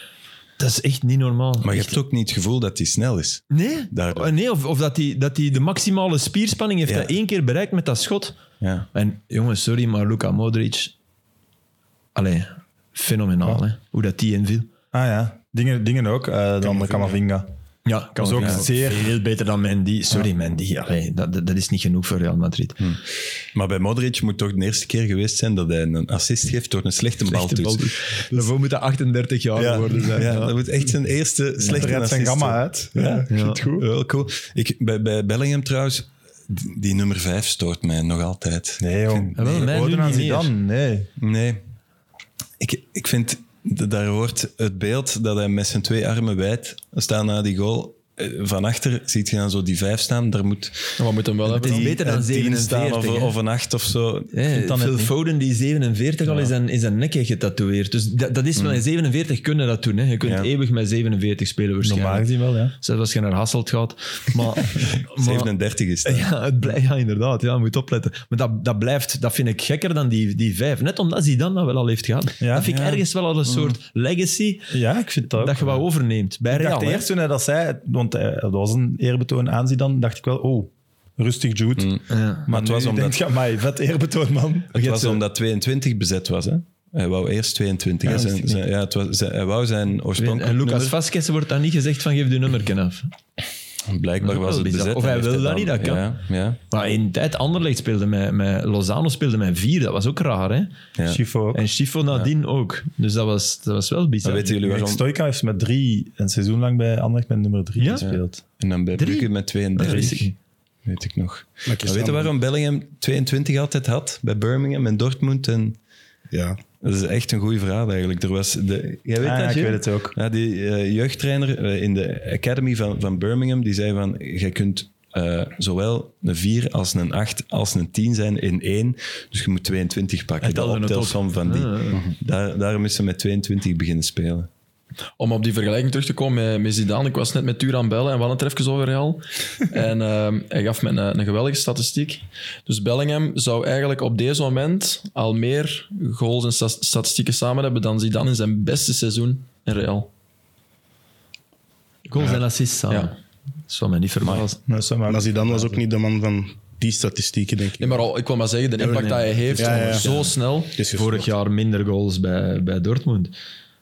dat is echt niet normaal. Maar je Echt. hebt ook niet het gevoel dat hij snel is. Nee, Oh, Daardoor. nee of, of dat hij dat die de maximale spierspanning heeft Ja. dat één keer bereikt met dat schot. Ja. En jongens, sorry, maar Luka Modric... Allee, fenomenaal, hè? Hoe dat die inviel. Ah ja, dingen, dingen ook. eh dan Kamavinga. Ja, kan ook zeer- Veel beter dan Mendy. Sorry, Mendy. Allee, dat, dat, dat is niet genoeg voor Real Madrid. Maar bij Modric moet toch de eerste keer geweest zijn dat hij een assist geeft door een slechte, Slechte baltoets. baltoets. Daarvoor moet hij 38 jaar geworden zijn. Ja, dat moet echt zijn eerste slechte Er redt zijn assist gamma zijn. uit. Ja, ik vind het goed. Wel cool. Ik, bij, bij Bellingham trouwens, die, die nummer 5 stoort mij nog altijd. Nee, jong. Ah, wel, mij Ode nu aan niet meer. Zidane, nee. Nee. Ik, ik vind, d- daar hoort het beeld dat hij met zijn twee armen wijd staat na die goal. Eh, Van achter ziet je dan zo die vijf staan. Daar moet Maar we moeten hem wel hebben. is dan. beter dan een tien staan 47, of, hè? of een acht of zo. Hè, dan Phil het niet. Foden, die 47 al, is aan, is aan nekken getatoeëerd. Dus dat, dat is wel, in 47 kunnen dat doen. Hè. Je kunt Ja. eeuwig met 47 spelen Normaal waarschijnlijk. gezien wel, ja. Zelfs als je naar Hasselt gaat. Maar, maar 37 is dat. ja, het blij- ja, inderdaad. Ja, je moet opletten. Maar dat, dat blijft, dat vind ik gekker dan die, die vijf. Net omdat hij dan dat wel al heeft gehad. Ja. dat vind ik Ja. Mm. ergens wel al een soort legacy Ja, ik vind dat ook. dat je wat overneemt. Bij Ik Real. dacht hè. eerst toen hij dat zei, want eh, dat was een eerbetoon aan Zidane, dacht ik wel, oh, rustig Jude. Ja. Maar het nu was omdat- denk ik, amai, vet eerbetoon, man. Mm. Het was eh, omdat 22 bezet was. Hè? Hij wou eerst 22. Ja, dat zijn, wist ik zijn- ja, het was, zijn- hij wou zijn oorspronkelijk En Lucas nummer- Vasquez wordt dan niet gezegd van geef je nummer af. Blijkbaar was Wel het bizar. bezet. Of hij heeft wil dat dan- niet, dat kan. Ja, ja. Maar in tijd Anderlecht speelde met, met Lozano speelde met vier. Dat was ook raar, hè? ja. Schifo ook. En Schifo nadien ook. Dus dat was, dat was wel bizar. Dan weten jullie Erik waarom. Stoika heeft met drie, een seizoen lang bij Anderlecht met nummer drie Ja? gespeeld. En dan bij Drie? Brugge met Dat wist 32. ik niet. Weet ik nog. Maar Maar weet je waarom Bellingham 22 altijd had? Bij Birmingham en Dortmund. En Ja. dat is echt een goede vraag eigenlijk. Er was de, jij weet Ah, dat, ja, ik Jim? weet het ook. Ja, die eh, jeugdtrainer eh, in de Academy van, van Birmingham, die zei van, jij kunt eh, zowel een 4 als een 8 als een 10 zijn in één. Dus je moet 22 pakken. De telde het op. optelsom van die. Ah, Daar, daarom is ze met 22 beginnen spelen. Om op die vergelijking terug te komen met, met Zidane. Ik was net met Turan bellen en we hadden het er even over Real. en ehm, hij gaf me een, een geweldige statistiek. Dus Bellingham zou eigenlijk op deze moment al meer goals en sta- statistieken samen hebben dan Zidane in zijn beste seizoen in Real. Goals en assists samen. Ja. Dat zal mij niet verbazen. Nou, zo maar- Maar Zidane was ook niet de man van die statistieken, denk ik. Nee, maar al, ik wil maar zeggen, de impact nee. dat hij heeft Ja, ja, ja. zo snel. Het is gespeeld. Vorig jaar minder goals bij, bij Dortmund.